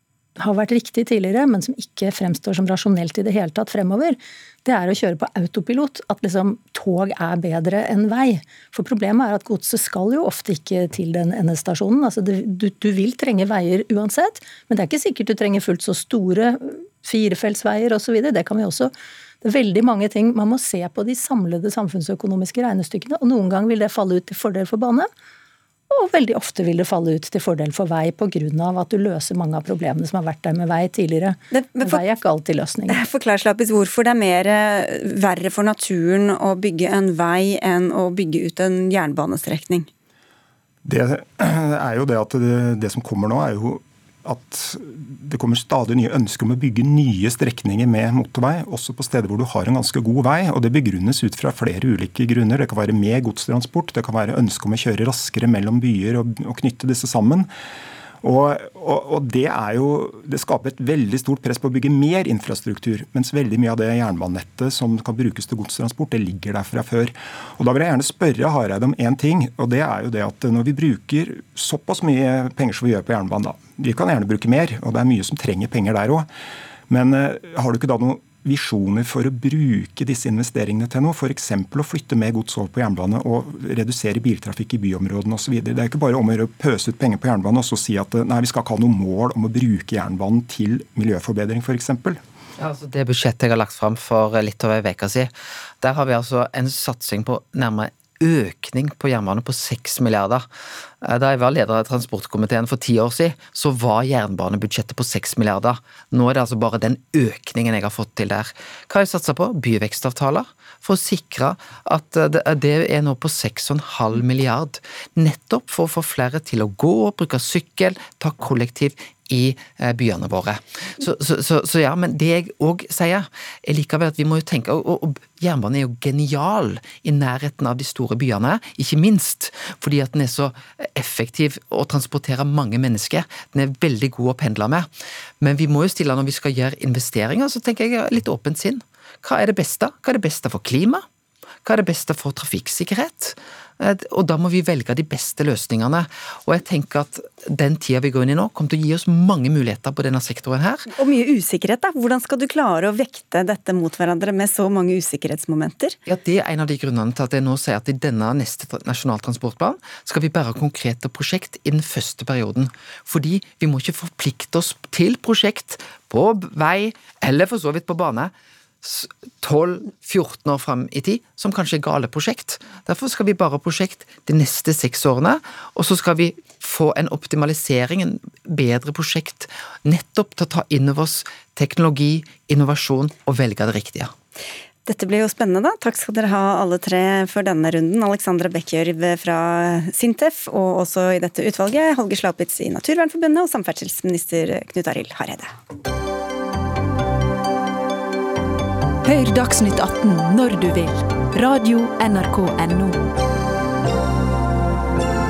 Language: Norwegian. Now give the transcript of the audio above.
har vært riktig tidligere, men som ikke fremstår som rasjonelt i det hele tatt fremover, det er å kjøre på autopilot. At liksom tog er bedre enn vei. For problemet er at godset skal jo ofte ikke til den endestasjonen. Altså, du, du, vil trenge veier uansett, men det er ikke sikkert du trenger fullt så store firefeltsveier osv. Det kan vi også det er veldig mange ting. Man må se på de samlede samfunnsøkonomiske regnestykkene. og Noen ganger vil det falle ut til fordel for bane, og veldig ofte vil det falle ut til fordel for vei pga. at du løser mange av problemene som har vært der med vei tidligere. Det, men for, vei er ikke alltid løsningen. Forklar Slappis, hvorfor det er mer eh, verre for naturen å bygge en vei enn å bygge ut en jernbanestrekning? Det er jo det at det, det som kommer nå, er jo at det kommer stadig nye ønsker om å bygge nye strekninger med motorvei, også på steder hvor du har en ganske god vei. og Det begrunnes ut fra flere ulike grunner. Det kan være med godstransport, det kan være ønske om å kjøre raskere mellom byer og, og knytte disse sammen. Og, og, og, Det er jo, det skaper et veldig stort press på å bygge mer infrastruktur. Mens veldig mye av det jernbanenettet som kan brukes til godstransport, det ligger der fra før. Og Da vil jeg gjerne spørre Hareide om én ting. og det er jo det at Når vi bruker såpass mye penger som vi gjør på jernbanen, da, vi kan gjerne bruke mer, og det er mye som trenger penger der òg. Men uh, har du ikke da noen visjoner for å bruke disse investeringene til noe? F.eks. å flytte mer gods over på jernbane og redusere biltrafikk i byområdene osv. Det er ikke bare om å pøse ut penger på jernbane og så si at nei, vi skal ikke ha noe mål om å bruke jernbanen til miljøforbedring f.eks. Ja, altså det budsjettet jeg har lagt fram for litt over ei uke siden, der har vi altså en satsing på nærmere økning på jernbane på 6 milliarder. Eh, da jeg var leder av transportkomiteen for ti år siden, så var jernbanebudsjettet på 6 milliarder. Nå er det altså bare den økningen jeg har fått til der. Hva har jeg satsa på? Byvekstavtaler. For å sikre at det er nå på 6,5 milliard. Nettopp for å få flere til å gå, bruke sykkel, ta kollektiv i eh, byene våre. Så, så, så, så ja, men det jeg òg sier, er likevel at vi må jo tenke og, og, jernbanen er jo genial i nærheten av de store byene, ikke minst fordi at den er så effektiv å transportere mange mennesker. Den er veldig god å pendle med. Men vi må jo stille når vi skal gjøre investeringer, så tenker jeg litt åpent sinn. Hva er det beste? Hva er det beste for klima? Hva er det beste for trafikksikkerhet? Eh, og da må vi velge de beste løsningene. Og jeg tenker at den tida vi går inn i nå, kommer til å gi oss mange muligheter på denne sektoren her. Og mye usikkerhet, da. Hvordan skal du klare å vekte dette mot hverandre med så mange usikkerhetsmomenter? Ja, Det er en av de grunnene til at jeg nå sier at i denne neste Nasjonal transportplan skal vi bære konkrete prosjekt i den første perioden. Fordi vi må ikke forplikte oss til prosjekt på vei, eller for så vidt på bane 12-14 år fram i tid, som kanskje er gale prosjekt. Derfor skal vi bare ha prosjekt de neste seks årene, og så skal vi få en optimalisering, en bedre prosjekt, nettopp til å ta inn over oss teknologi, innovasjon og velge det riktige. Dette blir jo spennende, da. Takk skal dere ha alle tre for denne runden. Alexandra Bekkjørv fra Sintef, og også i dette utvalget Holger Slaupitz i Naturvernforbundet og samferdselsminister Knut Arild Hareide. Hør Dagsnytt 18 når du vil. Radio NRK Radio.nrk.no.